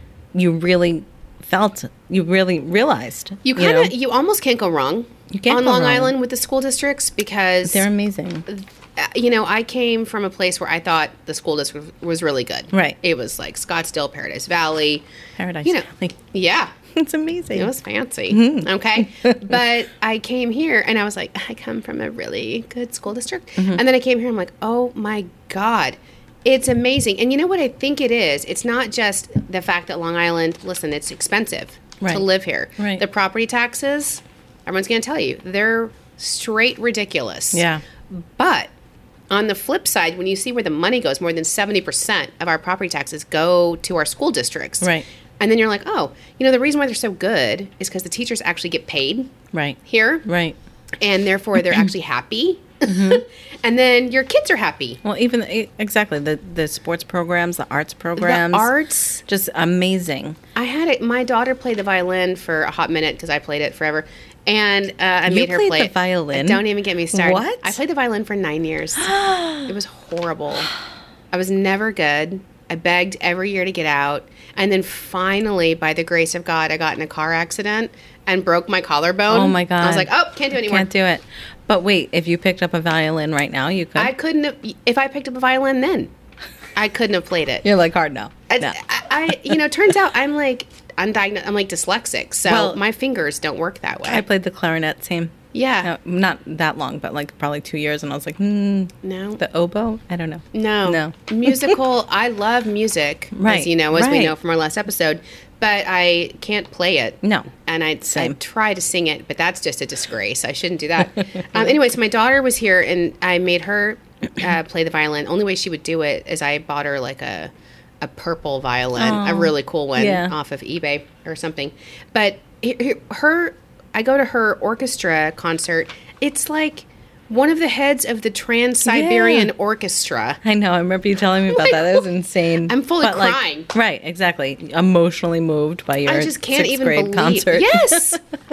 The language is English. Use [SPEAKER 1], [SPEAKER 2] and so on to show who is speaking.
[SPEAKER 1] you really felt, you really realized.
[SPEAKER 2] You kind of,
[SPEAKER 1] know,
[SPEAKER 2] you, almost can't go wrong
[SPEAKER 1] You can't
[SPEAKER 2] on
[SPEAKER 1] go
[SPEAKER 2] Long
[SPEAKER 1] wrong.
[SPEAKER 2] Island with the school districts because
[SPEAKER 1] they're amazing.
[SPEAKER 2] uh, you know, I came from a place where I thought the school district was really good.
[SPEAKER 1] Right.
[SPEAKER 2] It was like Scottsdale, Paradise Valley.
[SPEAKER 1] Paradise.
[SPEAKER 2] You know,
[SPEAKER 1] Like,
[SPEAKER 2] yeah.
[SPEAKER 1] it's amazing.
[SPEAKER 2] It was fancy.
[SPEAKER 1] Mm-hmm.
[SPEAKER 2] Okay. but I came here and I was
[SPEAKER 1] Mm-hmm.
[SPEAKER 2] like, I come from a really good school district. And then I came here, I'm like, oh my God, It's amazing. And you know what I think it is? It's not just the fact that Long Island, listen, it's expensive
[SPEAKER 1] Right.
[SPEAKER 2] to live here.
[SPEAKER 1] Right.
[SPEAKER 2] The property taxes, everyone's going to tell you, they're straight ridiculous.
[SPEAKER 1] Yeah.
[SPEAKER 2] But on the flip side, when you see where the money goes, more than 70% of our property taxes go to our school districts.
[SPEAKER 1] Right.
[SPEAKER 2] And then you're like, oh, you know, the reason why they're so good is because the teachers actually get paid
[SPEAKER 1] Right.
[SPEAKER 2] here.
[SPEAKER 1] Right.
[SPEAKER 2] And therefore, they're actually happy. and then your kids are happy.
[SPEAKER 1] Well, even e- exactly the the sports programs, the arts programs,
[SPEAKER 2] The arts.
[SPEAKER 1] just amazing.
[SPEAKER 2] I had it. My daughter played the violin for a hot minute because I played it forever, and uh, I
[SPEAKER 1] You
[SPEAKER 2] made her
[SPEAKER 1] played
[SPEAKER 2] play it.
[SPEAKER 1] the violin?
[SPEAKER 2] Don't even get me started.
[SPEAKER 1] What?
[SPEAKER 2] I played the violin for nine years. it was horrible. I was never good. I begged every year to get out, and then finally, by the grace of God, I got in a car accident and broke my collarbone.
[SPEAKER 1] Oh my god!
[SPEAKER 2] I was like, oh, can't do it anymore.
[SPEAKER 1] Can't do it. But wait, if you picked up a violin right now, you could.
[SPEAKER 2] I couldn't have. If I picked up a violin then, I couldn't have played it.
[SPEAKER 1] You're like hard no.
[SPEAKER 2] I,
[SPEAKER 1] No.
[SPEAKER 2] I, I- you know, turns out I'm like undiagnosed. I'm like dyslexic, so
[SPEAKER 1] Well-
[SPEAKER 2] my fingers don't work that way.
[SPEAKER 1] I played the clarinet same.
[SPEAKER 2] Yeah.
[SPEAKER 1] No, not that long, but like probably two years, and I was like, hmm.
[SPEAKER 2] No.
[SPEAKER 1] The oboe? I don't know.
[SPEAKER 2] no.
[SPEAKER 1] No.
[SPEAKER 2] Musical. I love music,
[SPEAKER 1] Right,
[SPEAKER 2] as you know, as
[SPEAKER 1] right.
[SPEAKER 2] we know from our last episode, but I can't play it.
[SPEAKER 1] No.
[SPEAKER 2] And I, I
[SPEAKER 1] Same.
[SPEAKER 2] try to sing it, but that's just a disgrace. I shouldn't do that. um, anyway, so my daughter was here, and I made her uh, play the violin. Only way she would do it is I bought her like a a purple violin, a really cool one
[SPEAKER 1] yeah.
[SPEAKER 2] off of eBay or something. But he- he- her, I go to her orchestra concert. It's like one of the heads of the Trans Siberian Orchestra.
[SPEAKER 1] I know. I remember you telling me about that. That was insane.
[SPEAKER 2] I'm fully
[SPEAKER 1] like,
[SPEAKER 2] crying.
[SPEAKER 1] right. Exactly. Emotionally moved by your
[SPEAKER 2] I just can't
[SPEAKER 1] sixth
[SPEAKER 2] even
[SPEAKER 1] grade
[SPEAKER 2] believe.
[SPEAKER 1] concert.
[SPEAKER 2] Yes,